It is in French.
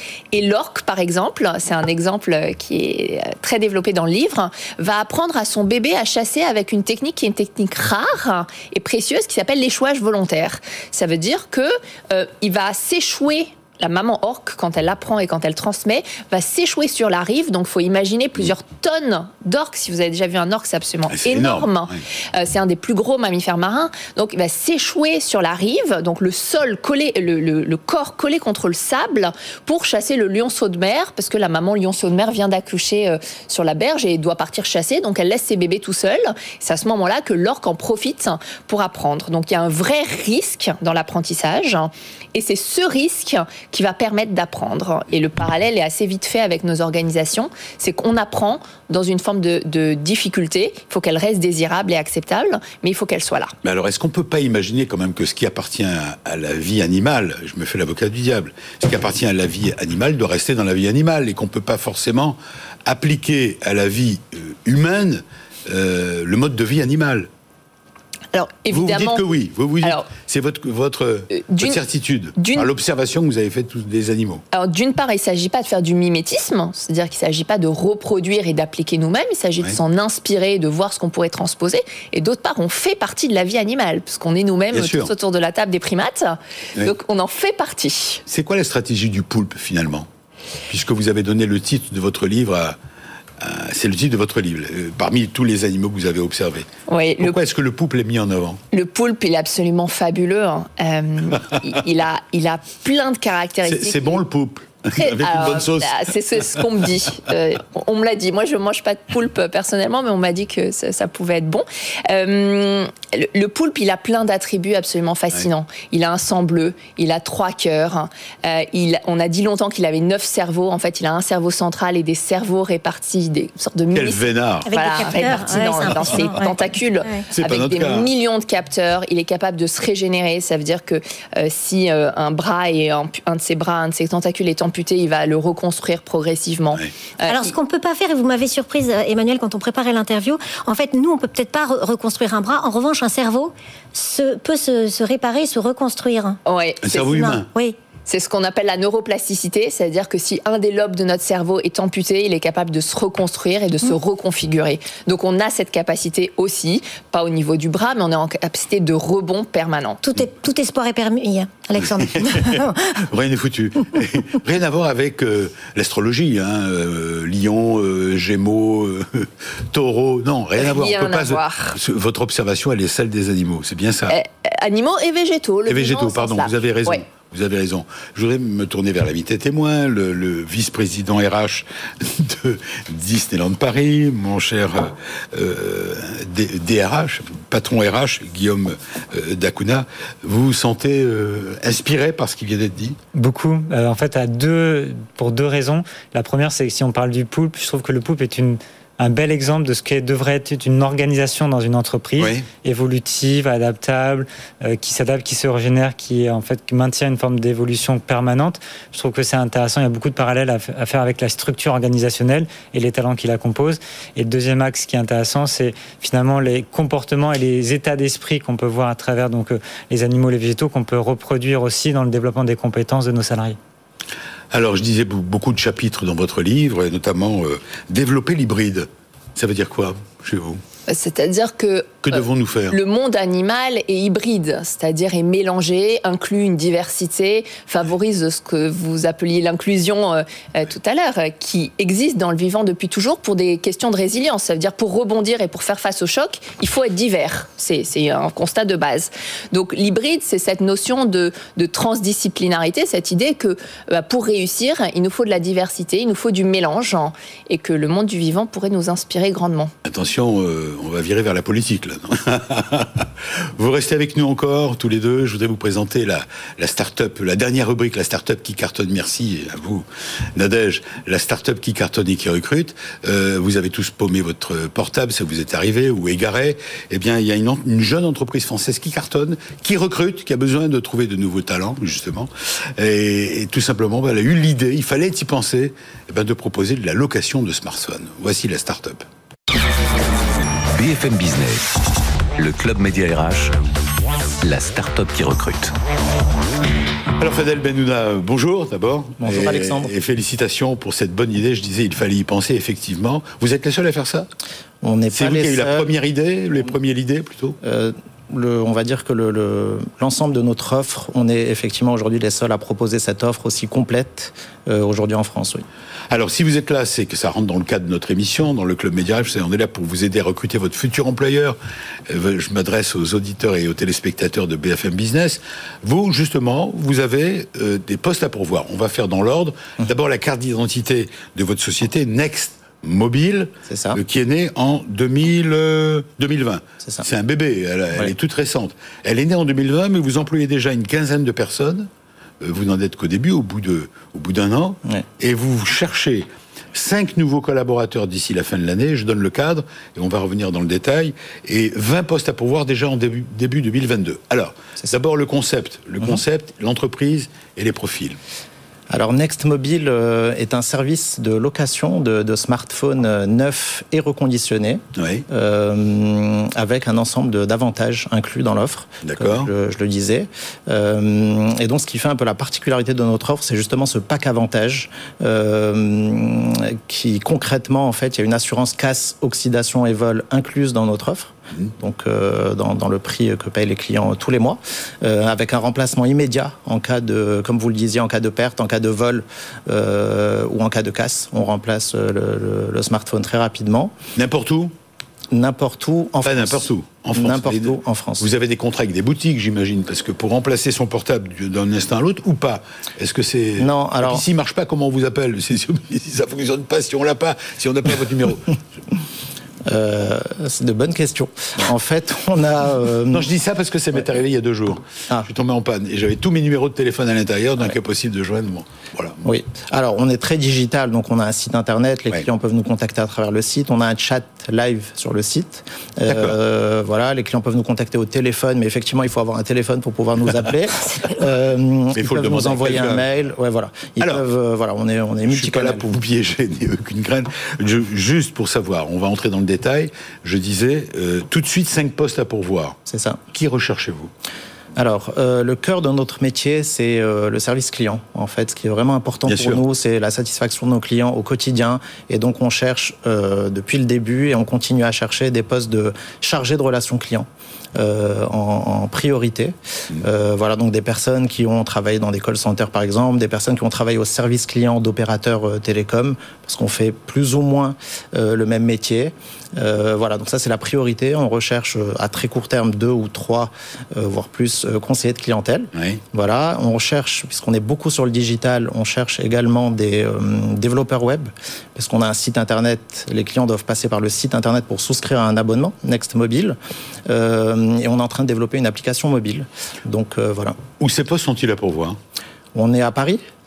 Et l'orque, par exemple, c'est un exemple qui est très développé dans le livre, va apprendre à son bébé à chasser avec une technique qui est une technique rare et précieuse qui s'appelle l'échouage volontaire. Ça veut dire que euh, il va s'échouer la maman orque, quand elle apprend et quand elle transmet, va s'échouer sur la rive. Donc, faut imaginer plusieurs tonnes d'orques. Si vous avez déjà vu un orque, c'est absolument énorme. énorme, Euh, c'est un des plus gros mammifères marins. Donc, il va s'échouer sur la rive. Donc, le sol collé, le, le- le corps collé contre le sable pour chasser le lionceau de mer, parce que la maman lionceau de mer vient d'accoucher euh, sur la berge et doit partir chasser. Donc, elle laisse ses bébés tout seuls. C'est à ce moment-là que l'orque en profite pour apprendre. Donc, il y a un vrai risque dans l'apprentissage. Et c'est ce risque qui va permettre d'apprendre. Et le parallèle est assez vite fait avec nos organisations. C'est qu'on apprend dans une forme de, difficulté. Il faut qu'elle reste désirable et acceptable, mais il faut qu'elle soit là. Mais alors, est-ce qu'on peut pas imaginer quand même que ce qui appartient à, la vie animale, je me fais l'avocat du diable, ce qui appartient à la vie animale doit rester dans la vie animale et qu'on peut pas forcément appliquer à la vie euh, humaine euh, le mode de vie animal? Alors, Vous vous dites que oui, vous vous dites, Alors, c'est votre, votre, votre d'une- certitude, par l'observation que vous avez faite des animaux. Alors, d'une part, il ne s'agit pas de faire du mimétisme, c'est-à-dire qu'il ne s'agit pas de reproduire et d'appliquer nous-mêmes, il s'agit Ouais. de s'en inspirer, de voir ce qu'on pourrait transposer. Et d'autre part, on fait partie de la vie animale, puisqu'on est nous-mêmes Bien tous sûr. autour de la table des primates. Ouais. Donc, on en fait partie. C'est quoi la stratégie du poulpe finalement? Puisque vous avez donné le titre de votre livre à. À- c'est le titre de votre livre, euh, parmi tous les animaux que vous avez observés. Oui, le Pourquoi est-ce que le poulpe est mis en avant? Le poulpe, il est absolument fabuleux. hein. Euh, il, il a, il a plein de caractéristiques. c'est bon le poulpe Très- Avec une bonne sauce. bah, C'est ce, ce qu'on me dit. Euh, on me l'a dit. Moi, je mange pas de poulpe euh, personnellement, mais on m'a dit que ça, ça pouvait être bon. Euh, le, le poulpe, il a plein d'attributs absolument fascinants. Il a un sang bleu, il a trois cœurs. Euh, il, on a dit longtemps qu'il avait neuf cerveaux. En fait, il a un cerveau central et des cerveaux répartis, des sortes de Quel vénard Avec des capteurs, répartis ouais, dans, ses ouais. tentacules, avec des cas. millions de capteurs. Il est capable de se régénérer. Ça veut dire que euh, si euh, un bras est ampu- un de ses bras, un de ses tentacules est amputé, il va le reconstruire progressivement. Euh, Alors, ce qu'on peut pas faire, et vous m'avez surprise, euh, Emmanuel, quand on préparait l'interview, en fait, nous, on peut peut-être pas re- reconstruire un bras. En revanche, un cerveau se, peut se, se réparer, se reconstruire. ouais, Un cerveau humain. Oui. C'est ce qu'on appelle la neuroplasticité, c'est-à-dire que si un des lobes de notre cerveau est amputé, il est capable de se reconstruire et de Mm. se reconfigurer. Donc on a cette capacité aussi, pas au niveau du bras, mais on est en capacité de rebond permanent. Tout, est, tout espoir est permis, Alexandre. Rien n'est foutu. Rien à voir avec euh, l'astrologie. Hein, euh, Lion, euh, Gémeaux, euh, Taureau. Non, rien à voir. On Rien peut pas se- votre observation, elle est celle des animaux. C'est bien ça. Euh, animaux et végétaux. le Et végétaux, pardon, vous avez raison. Ouais. Vous avez raison. Je voudrais me tourner vers l'amitié témoin, le, le vice-président RH de Disneyland Paris, mon cher euh, DRH, patron RH, Guillaume euh, Dacuna. Vous vous sentez euh, inspiré par ce qui vient d'être dit? Beaucoup. Euh, en fait, à deux, pour deux raisons. La première, c'est que si on parle du poulpe, je trouve que le poulpe est une, un bel exemple de ce que devrait être une organisation dans une entreprise Oui. évolutive, adaptable, euh, qui s'adapte, qui se régénère, qui en fait qui maintient une forme d'évolution permanente. Je trouve que c'est intéressant. Il y a beaucoup de parallèles à faire avec la structure organisationnelle et les talents qui la composent. Et le deuxième axe qui est intéressant, c'est finalement les comportements et les états d'esprit qu'on peut voir à travers donc euh, les animaux, les végétaux, qu'on peut reproduire aussi dans le développement des compétences de nos salariés. Alors, je disais be- beaucoup de chapitres dans votre livre, notamment euh, développer l'hybride. Ça veut dire quoi chez vous? C'est-à-dire que Que euh, devons-nous faire? Le monde animal est hybride, c'est-à-dire est mélangé, inclut une diversité, favorise ce que vous appeliez l'inclusion euh, euh, tout à l'heure, euh, qui existe dans le vivant depuis toujours pour des questions de résilience. Ça veut dire pour rebondir et pour faire face au choc, il faut être divers. C'est c'est un constat de base. Donc l'hybride, c'est cette notion de, de transdisciplinarité, cette idée que euh, pour réussir, il nous faut de la diversité, il nous faut du mélange, hein, et que le monde du vivant pourrait nous inspirer grandement. Attention, on va virer vers la politique là. vous restez avec nous encore tous les deux. Je voudrais vous présenter la, la start-up, la dernière rubrique, la start-up qui cartonne. Merci à vous, Nadège. La start-up qui cartonne et qui recrute. Euh, vous avez tous paumé votre portable, ça vous est arrivé ou égaré. Eh bien, il y a une, jeune entreprise française qui cartonne, qui recrute, qui a besoin de trouver de nouveaux talents justement. Et, tout simplement, bah, elle a eu l'idée, il fallait y penser, eh ben, de proposer de la location de smartphones. Voici la start-up. BFM Business, le club média RH, la start-up qui recrute. Alors Fadel Benouda, bonjour d'abord. Bonjour, Et- Alexandre. Et félicitations pour cette bonne idée. Je disais, il fallait y penser effectivement. Vous êtes les seuls à faire ça? On n'est C'est pas vous qui les avez eu la première idée, les premières idées plutôt? Euh, le, on va dire que l'ensemble le, de notre offre, on est effectivement aujourd'hui les seuls à proposer cette offre aussi complète euh, aujourd'hui en France. Oui. Alors, si vous êtes là, c'est que ça rentre dans le cadre de notre émission, dans le Club Média. On est là pour vous aider à recruter votre futur employeur. Euh, je m'adresse aux auditeurs et aux téléspectateurs de BFM Business. Vous, justement, vous avez euh, des postes à pourvoir. On va faire dans l'ordre. Mmh. D'abord, la carte d'identité de votre société, Next Mobile, ça. qui est née en 2000, 2020. C'est un bébé, elle, est toute récente. Elle est née en 2020, mais vous employez déjà une quinzaine de personnes. Euh, vous n'en êtes qu'au début, au bout de, au bout d'un an, et vous cherchez cinq nouveaux collaborateurs d'ici la fin de l'année. Je donne le cadre et on va revenir dans le détail. Et 20 postes à pourvoir déjà en début, début 2022. Alors, d'abord le concept, le mhm. concept, l'entreprise et les profils. Alors Next Mobile euh, est un service de location de, smartphones euh, neufs et reconditionnés, euh, avec un ensemble d'avantages inclus dans l'offre. D'accord. Je, le disais. et donc ce qui fait un peu la particularité de notre offre, c'est justement ce pack avantage qui concrètement en fait, il y a une assurance casse, oxydation et vol incluse dans notre offre donc euh, dans, le prix que payent les clients tous les mois, euh, avec un remplacement immédiat en cas de, comme vous le disiez, en cas de perte, en cas de vol euh, ou en cas de casse. On remplace le, smartphone très rapidement. N'importe où? N'importe où en Pas n'importe où. En France. N'importe où en France. Vous avez des contrats avec des boutiques, j'imagine, parce que pour remplacer son portable d'un instant à l'autre ou pas? Est-ce que c'est non Alors, s'il marche pas, comment on vous appelle? Si ça fonctionne pas, si on l'a pas, si on n'a pas votre numéro. Euh, c'est de bonnes questions. En fait, on a. Euh, non, je dis ça parce que ça m'est arrivé il y a deux jours. Ah. Je suis tombé en panne et j'avais tous mes numéros de téléphone à l'intérieur, donc ouais. possible de joindre. Bon, voilà. Oui. Alors, on est très digital, donc on a un site internet. Les clients peuvent nous contacter à travers le site. On a un chat live sur le site. Euh, voilà, les clients peuvent nous contacter au téléphone, mais effectivement, il faut avoir un téléphone pour pouvoir nous appeler. euh, il faut peuvent nous envoyer un mail. Ouais, voilà. Ils Alors, peuvent, euh, voilà, on est, on est Je suis pas là pour vous piéger ni aucune graine. juste pour savoir, on va entrer dans le détail. Je disais euh, tout de suite cinq postes à pourvoir. C'est ça. Qui recherchez-vous? Alors, euh, le cœur de notre métier, c'est euh, le service client. En fait, ce qui est vraiment important pour nous, c'est la satisfaction de nos clients au quotidien. Et donc, on cherche depuis le début et on continue à chercher des postes de chargé de relations clients. Euh, en, priorité. Euh, voilà donc des personnes qui ont travaillé dans des call centers par exemple, des personnes qui ont travaillé au service client d'opérateurs euh, télécoms, parce qu'on fait plus ou moins le même métier. voilà, donc ça c'est la priorité. On recherche à très court terme deux ou trois, voire plus, conseillers de clientèle. Voilà, on recherche, puisqu'on est beaucoup sur le digital, on cherche également des développeurs web, parce qu'on a un site internet. Les clients doivent passer par le site internet pour souscrire à un abonnement Next Mobile. Euh, et on est en train de développer une application mobile. Donc euh, voilà. Où ces postes sont-ils à pourvoir? On est à Paris.